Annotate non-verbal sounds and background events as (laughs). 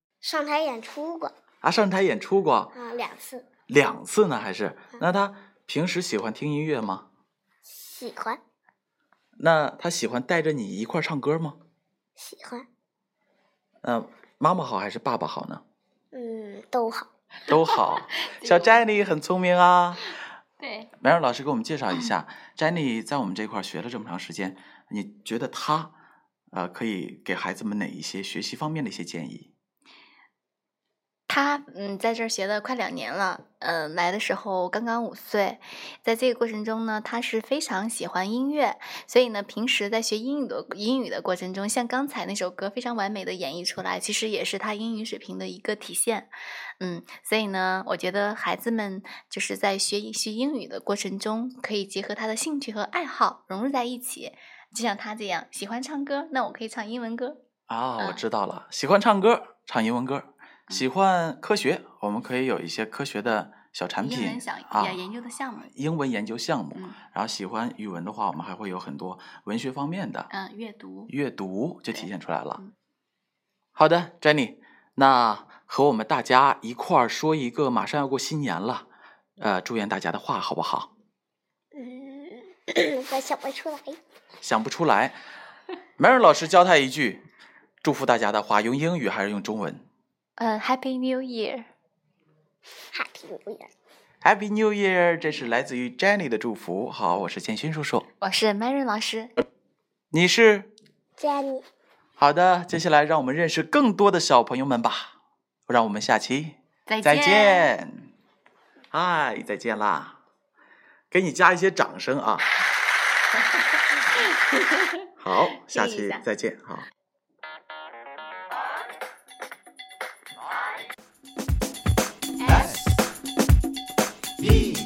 上台演出过啊，上台演出过啊、两次，两次呢，还是？那他平时喜欢听音乐吗？喜欢那他喜欢带着你一块儿唱歌吗？喜欢，嗯，妈妈好还是爸爸好呢？嗯，都好。都好。 (laughs) 小 Jenny 很聪明啊。对，梅尔老师给我们介绍一下、j e n n y 在我们这块儿学了这么长时间，你觉得她呃可以给孩子们哪一些学习方面的一些建议？他嗯，在这儿学了快两年了。嗯、来的时候刚刚五岁，在这个过程中呢，他是非常喜欢音乐，所以呢，平时在学英语的英语的过程中，像刚才那首歌非常完美的演绎出来，其实也是他英语水平的一个体现。嗯，所以呢，我觉得孩子们就是在学学英语的过程中，可以结合他的兴趣和爱好融入在一起，就像他这样喜欢唱歌，那我可以唱英文歌。啊，我嗯知道了，喜欢唱歌，唱英文歌；喜欢科学，我们可以有一些科学的小英产文品想啊，研研究的项目，英文研究项目。嗯然后喜欢语文的话，我们还会有很多文学方面的，嗯，阅读，阅读就体现出来了嗯。好的，Jenny，那和我们大家一块儿说一个，马上要过新年了，呃，祝愿大家的话好不好？嗯， (coughs) 我想不出来。想不出来 m a r 老师教他一句，祝福大家的话，用英语还是用中文呃，Happy New Year， Happy New Year， ？Happy New Year，这是来自于 Jenny 的祝福。好，我是建勋叔叔，我是 Mary 老师，你是？ Jenny，好的，接下来让我们认识更多的小朋友们吧。让我们下期再再见，嗨，再见啦！给你加一 (laughs) 些掌声啊！好，下谢谢一期下再见，好。